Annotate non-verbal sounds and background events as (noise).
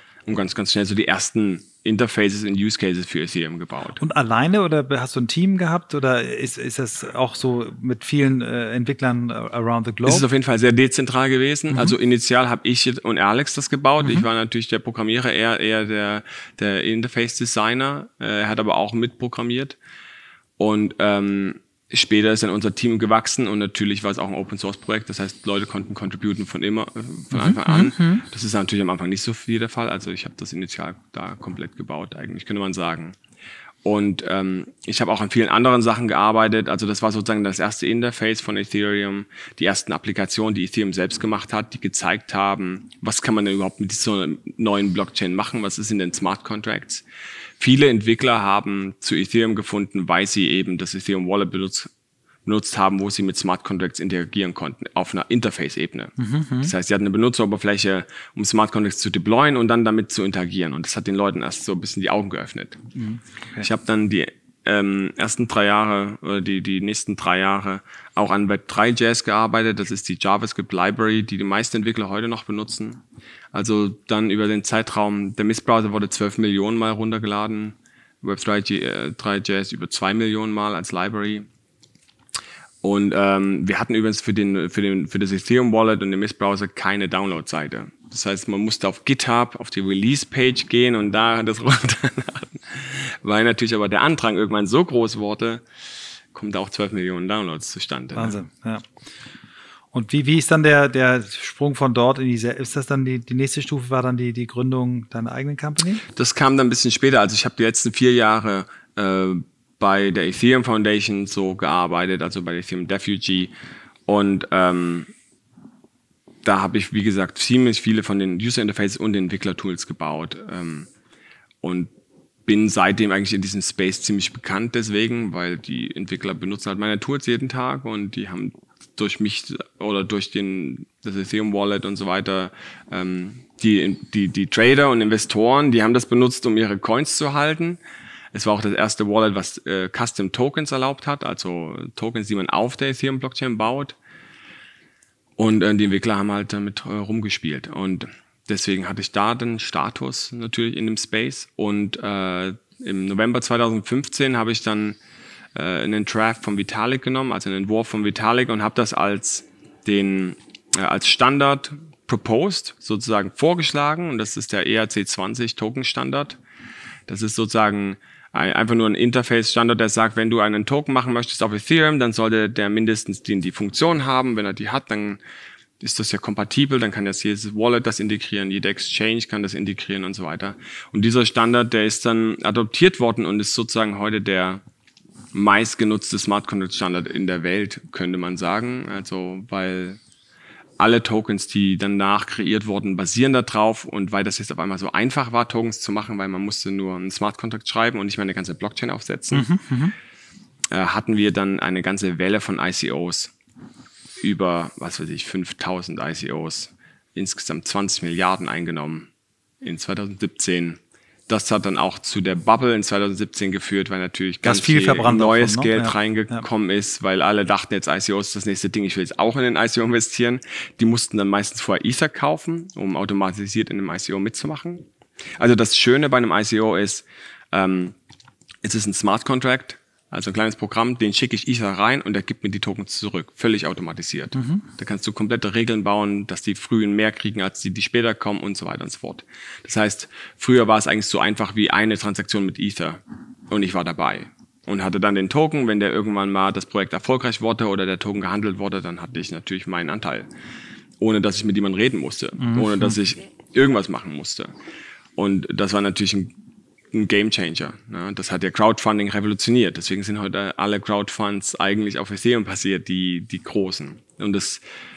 und ganz, ganz schnell so die ersten Interfaces und Use Cases für Ethereum gebaut. Und alleine oder hast du ein Team gehabt oder ist, ist das auch so mit vielen äh, Entwicklern around the globe? Es ist auf jeden Fall sehr dezentral gewesen. Mhm. Also initial habe ich und Alex das gebaut. Mhm. Ich war natürlich der Programmierer, eher, eher der, der Interface Designer. Äh, er hat aber auch mitprogrammiert. Und ähm, Später ist dann unser Team gewachsen und natürlich war es auch ein Open Source Projekt. Das heißt, Leute konnten contributen von immer, äh, von mhm, Anfang an. Mhm. Das ist natürlich am Anfang nicht so viel der Fall. Also ich habe das initial da komplett gebaut, eigentlich könnte man sagen. Und ähm, ich habe auch an vielen anderen Sachen gearbeitet. Also das war sozusagen das erste Interface von Ethereum, die ersten Applikationen, die Ethereum selbst gemacht hat, die gezeigt haben, was kann man denn überhaupt mit dieser neuen Blockchain machen, was ist in den Smart Contracts. Viele Entwickler haben zu Ethereum gefunden, weil sie eben das Ethereum Wallet benutzt, benutzt haben, wo sie mit Smart Contracts interagieren konnten, auf einer Interface-Ebene. Mhm, mhm, das heißt, sie hatten eine Benutzeroberfläche, um Smart Contracts zu deployen und dann damit zu interagieren. Und das hat den Leuten erst so ein bisschen die Augen geöffnet. Mhm, okay. Ich habe dann die ähm, ersten drei Jahre oder die, die nächsten drei Jahre auch an Web3.js gearbeitet. Das ist die JavaScript Library, die die meisten Entwickler heute noch benutzen. Also dann über den Zeitraum, der Mist-Browser wurde 12 Millionen Mal runtergeladen, Web3.js über 2 Millionen Mal als Library. Und ähm, wir hatten übrigens für, den, für, den, für das Ethereum Wallet und den Mist-Browser keine Download-Seite. Das heißt, man musste auf GitHub, auf die Release-Page gehen und da das (laughs) runterladen. Weil natürlich aber der Antrag irgendwann so groß wurde, kommt da auch 12 Millionen Downloads zustande. Ne? Wahnsinn, ja. Und wie, wie ist dann der, der Sprung von dort in diese, ist das dann die, die nächste Stufe, war dann die, die Gründung deiner eigenen Company? Das kam dann ein bisschen später. Also ich habe die letzten vier Jahre äh, bei der Ethereum Foundation so gearbeitet, also bei der Ethereum Refugee. Und ähm, da habe ich, wie gesagt, ziemlich viele von den User Interfaces und Entwicklertools gebaut. Ähm, und bin seitdem eigentlich in diesem Space ziemlich bekannt deswegen, weil die Entwickler benutzen halt meine Tools jeden Tag und die haben durch mich oder durch den, das Ethereum Wallet und so weiter, ähm, die, die, die Trader und Investoren, die haben das benutzt, um ihre Coins zu halten. Es war auch das erste Wallet, was äh, Custom Tokens erlaubt hat, also Tokens, die man auf der Ethereum Blockchain baut. Und äh, die Entwickler haben halt damit äh, rumgespielt. Und deswegen hatte ich da den Status natürlich in dem Space. Und äh, im November 2015 habe ich dann äh, einen Draft von Vitalik genommen, also einen Entwurf von Vitalik und habe das als den äh, als Standard proposed, sozusagen vorgeschlagen. Und das ist der ERC20 Token Standard. Das ist sozusagen ein, einfach nur ein Interface-Standard, der sagt, wenn du einen Token machen möchtest auf Ethereum, dann sollte der mindestens die, die Funktion haben. Wenn er die hat, dann ist das ja kompatibel, dann kann jetzt jedes Wallet das integrieren, jede Exchange kann das integrieren und so weiter. Und dieser Standard, der ist dann adoptiert worden und ist sozusagen heute der meistgenutzte Smart Contract Standard in der Welt, könnte man sagen. Also, weil alle Tokens, die danach kreiert wurden, basieren darauf und weil das jetzt auf einmal so einfach war, Tokens zu machen, weil man musste nur einen Smart Contract schreiben und nicht mehr eine ganze Blockchain aufsetzen, mhm, mhm. äh, hatten wir dann eine ganze Welle von ICOs über, was weiß ich, 5000 ICOs, insgesamt 20 Milliarden eingenommen in 2017 das hat dann auch zu der Bubble in 2017 geführt, weil natürlich ganz viel, viel neues davon, ne? Geld ja. reingekommen ja. ist, weil alle dachten jetzt ICO ist das nächste Ding, ich will jetzt auch in den ICO investieren. Die mussten dann meistens vorher Ether kaufen, um automatisiert in einem ICO mitzumachen. Also das Schöne bei einem ICO ist, ähm, es ist ein Smart Contract, also ein kleines Programm, den schicke ich Ether rein und er gibt mir die Tokens zurück, völlig automatisiert. Mhm. Da kannst du komplette Regeln bauen, dass die frühen mehr kriegen, als die, die später kommen und so weiter und so fort. Das heißt, früher war es eigentlich so einfach wie eine Transaktion mit Ether und ich war dabei und hatte dann den Token. Wenn der irgendwann mal das Projekt erfolgreich wurde oder der Token gehandelt wurde, dann hatte ich natürlich meinen Anteil, ohne dass ich mit jemandem reden musste, mhm. ohne dass ich irgendwas machen musste. Und das war natürlich ein ein Game Changer. Ne? Das hat ja Crowdfunding revolutioniert. Deswegen sind heute alle Crowdfunds eigentlich auf Ethereum passiert, die, die großen. Und das